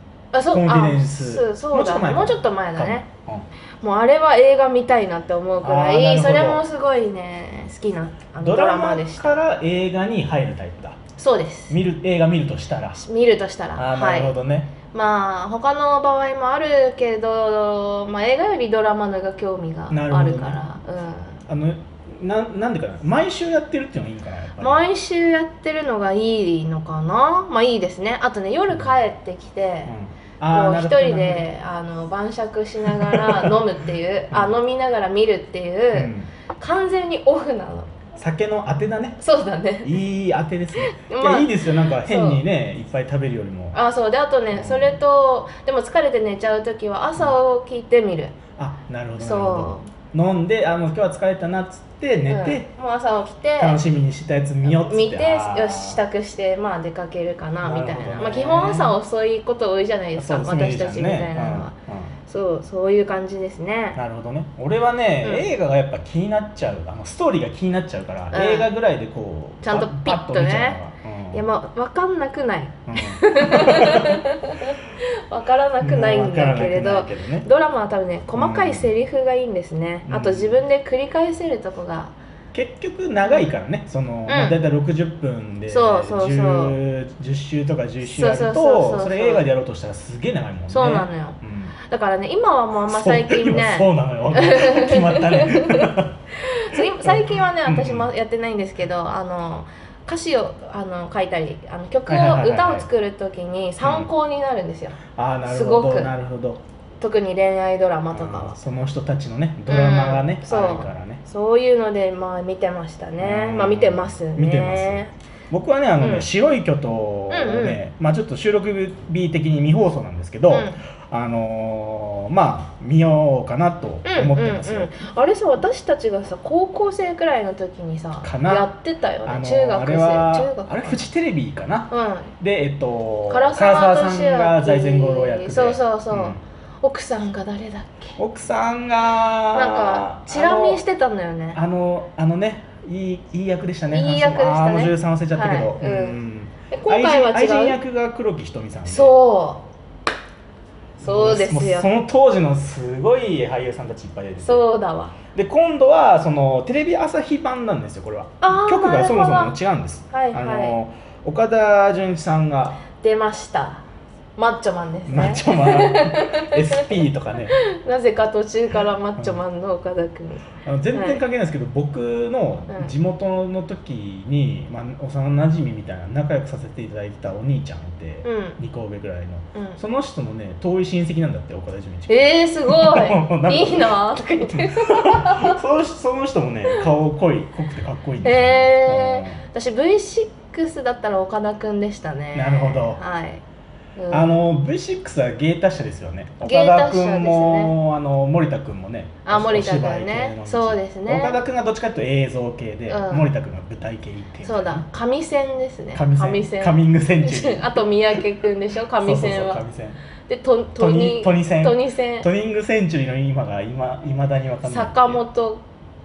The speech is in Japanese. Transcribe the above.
あそうコンフィデンスあそうそうだももううちちょょっっと前だねうんもうあれは映画見たいなって思うくあらーないるそほどれもすごいね好きなあのドドララママでしたから映画に入るタイプだそうです見る映画見るとしたら見るとしたらああはないるほどね、まあ他の場合もあるけど、まあ、映画よりドラマのが興味がなあるるほどねから、あのななんでかな毎週やってるっていうのがいいんかなやっうぱん、り毎週やってるのがいいのかなまあいいですねあとね夜帰ってきて、うんこあうー一人であの晩酌しながら飲むって いうあ飲みながら見るっていなるほどう、ね完全にオフなのうん酒のあてだ ねそうだねいいあてですね、 まあいやいいですよなんか変にねいっぱい食べるよりもああそうであとねそれとでも疲れて寝ちゃう時は朝起きてみなるるほどなるほどそ飲んであもう今日は疲れたなっつってう寝て、うんもう朝起きて楽しみにしてたやつ見ようっつって見てあーよし支度してまあ出かけるかなみたないるほなどねまあ、基本朝遅いこと多いじゃないですそかうそう私たちみたいなうのは、んうんそうそういう感じですねなるほどね俺はね、うん映画がやっぱ気になっちゃうあのストーリーが気になっちゃうから、ん映画ぐらいでこうちゃんとピッパッとねと見ちゃうのがうんいやまあ分かんなくないうん分からなくないんだけれわどからなくないけどねドラマは多分ね細かいセリフがいいんですね、うんあと自分で繰り返せるとこが結局長いからねその、まあ、大体60分でそうそうそう 10, 10周とか11周やるそとうそうそうそうそれ映画でやろうとしたらすげえ長いもんねそうなのようんだからね今はもうあんま最近ねそう今そうなのよ 決まったねそう今最近はねうん私もやってないんですけどあの歌詞をあの書いたりあの曲をはいはいはいはい歌を作る時に参考になるんですよ、ああなるすほごくどなるほど特に恋愛ドラマとかはうんその人たちのねドラマがね、うんそうあるからねそういうのでまあ見てましたねうんまあ見てますね見てます僕はねあのね、うん白い巨塔をね、まあ、ちょっと収録日的に未放送なんですけど、うんあのーまあ見ようかなとうん思ってますよ、うんうん、あれさ私たちがさ高校生くらいの時にさかなやってたよね、のー中学あ生れ中は学あれフジテレビかなうんでえっと唐沢唐さんが財前五郎役でそうそうそうん奥さんが誰だっけ奥さんがなんかチラ見してたのよねあのあのあのねいいいい役でしたねいい役でしたねあーもう女優さん忘れちゃったけど、はいうんんで今回は愛人愛人違う役が黒木瞳さんでそうそうですもようその当時のすごい俳優さんたちいっぱい出ててそうだわで今度はそのテレビ朝日版なんですよこれはあー曲がそもそなるもほ違うんです、どはいあはいの岡田准一さんが出ましたマッチョマンですねマッチョマン SP とかねなぜか途中からマッチョマンの岡田君あの全然関係ないですけど、僕のうん地元の時に、まあ、幼馴染みたいな仲良くさせていただいてたお兄ちゃんって、うん二2個上ぐらいのうんその人のね遠い親戚なんだって岡田准一えー、す なんごかいいいなとか言 ってその人その人もね顔濃い濃くてかっこいいんですよえー、私 V6 だったら岡田君でしたねなるほどはいうんあの V6 は芸達者ですよね岡芸田達者ですね君も、あの森田君もねあ森田君ねお芝居系のそうですね岡田君がどっちかというと映像系で、うん森田君が舞台系っていうそうだ神線ですね神神線線カミング戦中あと三宅くんでしょ 神線はそうそうそう神線でトトニトニ戦トニ線トニングセンチュリーの今が今いまだにわかんない坂本